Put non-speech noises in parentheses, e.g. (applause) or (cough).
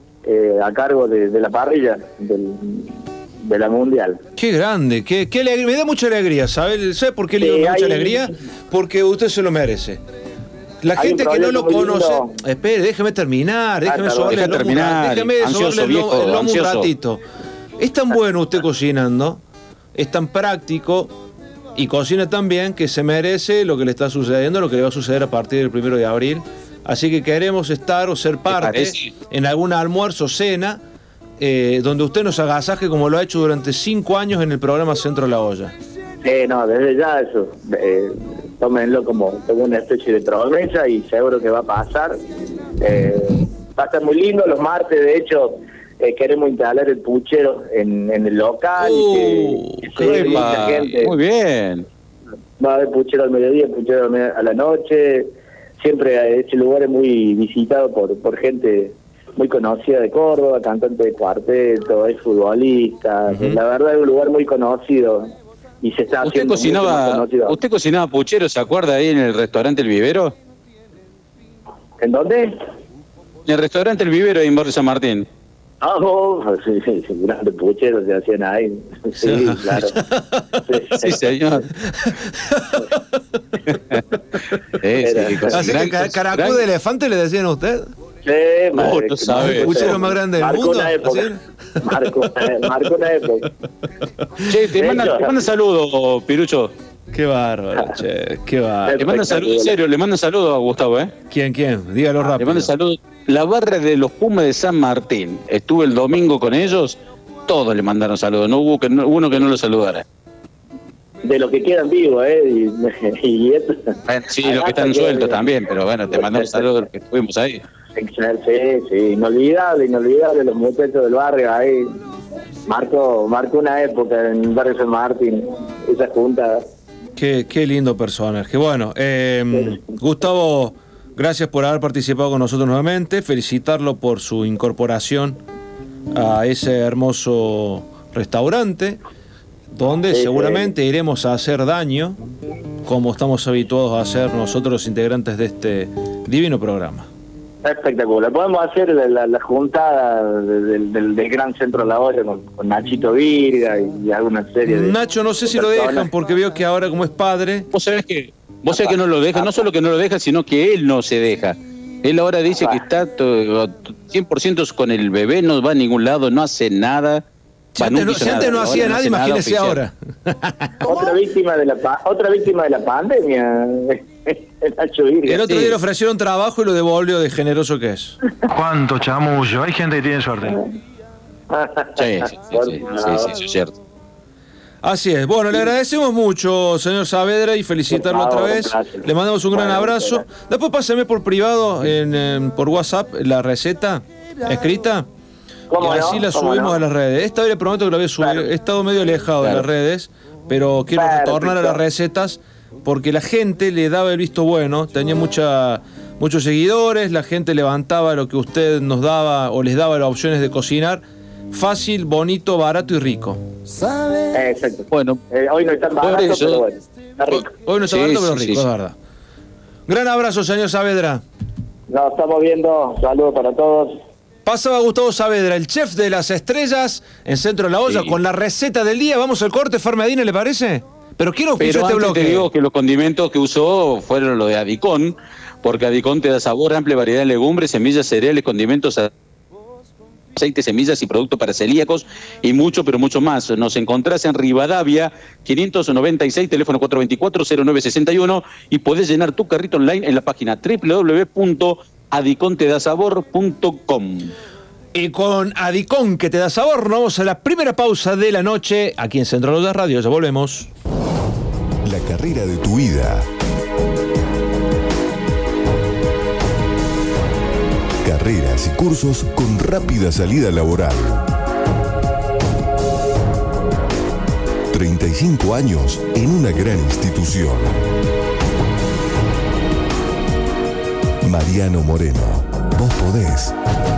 eh, a cargo de, de la parrilla del- de la mundial. Qué grande, qué, qué alegría. Me da mucha alegría, ¿sabe? ¿Sabe por qué le digo mucha hay- alegría? Porque usted se lo merece. La gente que no lo conoce. lindo. Espere, déjeme terminar, déjeme perdón. sobarle Deja el lomo un terminar, ra- déjeme ansioso, sobarle el lomo- viejo, el lomo un ratito. Es tan bueno usted cocinando, es tan práctico y cocina tan bien que se merece lo que le está sucediendo, lo que le va a suceder a partir del primero de abril. Así que queremos estar o ser parte en algún almuerzo, cena, eh, donde usted nos agasaje como lo ha hecho durante cinco años en el programa Centro La Olla. Eh, no, desde ya eso, eh, tómenlo como, como una especie de promesa y seguro que va a pasar. Eh, va a estar muy lindo, los martes de hecho eh, queremos instalar el puchero en, en el local. y Uh, que- que mucha gente. Muy bien. Va a haber puchero al mediodía, puchero a la noche. Siempre ese lugar es muy visitado por, por gente muy conocida de Córdoba, cantante de cuarteto, es futbolista. La verdad es un lugar muy conocido y se está ¿Usted haciendo cocinaba, conocido. ¿Usted cocinaba puchero, se acuerda ahí en el restaurante El Vivero? ¿En dónde? En el restaurante El Vivero ahí en Barrio San Martín. Ah, no, (laughs) sí, sí, sí, grandes pucheros se hacían ahí. (laughs) Sí, claro. Sí, (laughs) Sí, señor. Sí, sí, Era- Así que caracú de elefante le decían a usted. Sí, madre, no que sabe. marcó- El puchero más grande del mundo, Una época. así Marcó, marcó una época. Che, te De manda, hecho- te manda saludos, Pirucho. Qué bárbaro, che, qué bárbaro. Le manda saludos, en serio, le manda saludos a Gustavo, ¿eh? ¿Quién, quién? Dígalo Le rápido. manda saludos. La barra de los Pumas de San Martín. Estuve el domingo con ellos. Todos le mandaron saludos. No hubo que no- uno que no lo saludara. De los que quedan vivos, ¿eh? Y, (laughs) y sí, los que están sueltos también, pero bueno, te mandamos saludos los que estuvimos ahí. Sí, sí, inolvidable, inolvidable los muchachos del barrio ahí. Marcó, marcó una época en el barrio San Martín, esa junta. Qué, qué lindo personaje. Bueno, eh, Gustavo, gracias por haber participado con nosotros nuevamente. Felicitarlo por su incorporación a ese hermoso restaurante, donde Sí, sí. seguramente iremos a hacer daño, como estamos habituados a hacer nosotros los integrantes de este divino programa. Espectacular. Podemos hacer la, la- la juntada del, del- del Gran Centro La Olla con, con Nachito Virga y, y alguna serie de. Nacho, no sé si lo dejan porque veo que ahora como es padre, Vos sabés que, vos sabés que no lo deja, no solo que no lo deja, sino que él no se deja. Él ahora dice que está to- 100% con el bebé, no va a ningún lado, no hace nada. si antes no, hizo si antes nada, no ahora hacía nada, nada imagínese ahora. Otra víctima de la pa- otra víctima de la pandemia. (laughs) Nacho Virga. El otro sí. día le ofrecieron trabajo y lo devolvió de generoso que es. Cuánto chamullo. Hay gente que tiene suerte. (laughs) Sí, sí, sí, sí, sí, sí, sí, es cierto. Así es. Bueno, le agradecemos mucho, señor Saavedra, y felicitarlo favor, otra vez. gracias. Le mandamos un gran Bueno, abrazo. Después páseme por privado, en, en- por WhatsApp, la receta escrita. ¿Cómo y no? así la ¿Cómo subimos no? a las redes. Esta vez le prometo que lo voy a subir. Claro. He estado medio alejado de las redes, pero quiero Perfecto. retornar a las recetas porque la gente le daba el visto bueno. Tenía mucha, muchos seguidores, la gente levantaba lo que usted nos daba o les daba las opciones de cocinar. Fácil, bonito, barato y rico. Exacto. Bueno, Eh, hoy no es Por barato, eso- pero bueno. Está rico. Hoy no está Sí, barato, pero rico, sí, es sí. verdad. Gran abrazo, señor Saavedra. Nos estamos viendo. Saludos para todos. Pasaba Gustavo Saavedra, el chef de las estrellas en Centro de la Olla, Sí. con la receta del día. Vamos al corte, Farmedina, ¿le parece? Pero quiero pero este bloque. te digo que los condimentos que usó fueron los de Adicón, porque Adicón te da sabor, amplia variedad de legumbres, semillas, cereales, condimentos, aceite, semillas y productos para celíacos y mucho, pero mucho más. Nos encontrás en Rivadavia, 596, teléfono 424-0961 y podés llenar tu carrito online en la página www.adicontedasabor.com. Y con Adicón, que te da sabor, nos vamos a la primera pausa de la noche aquí en Centro de Radio. Ya volvemos. La carrera de tu vida. Carreras y cursos con rápida salida laboral. 35 años en una gran institución. Mariano Moreno, vos podés.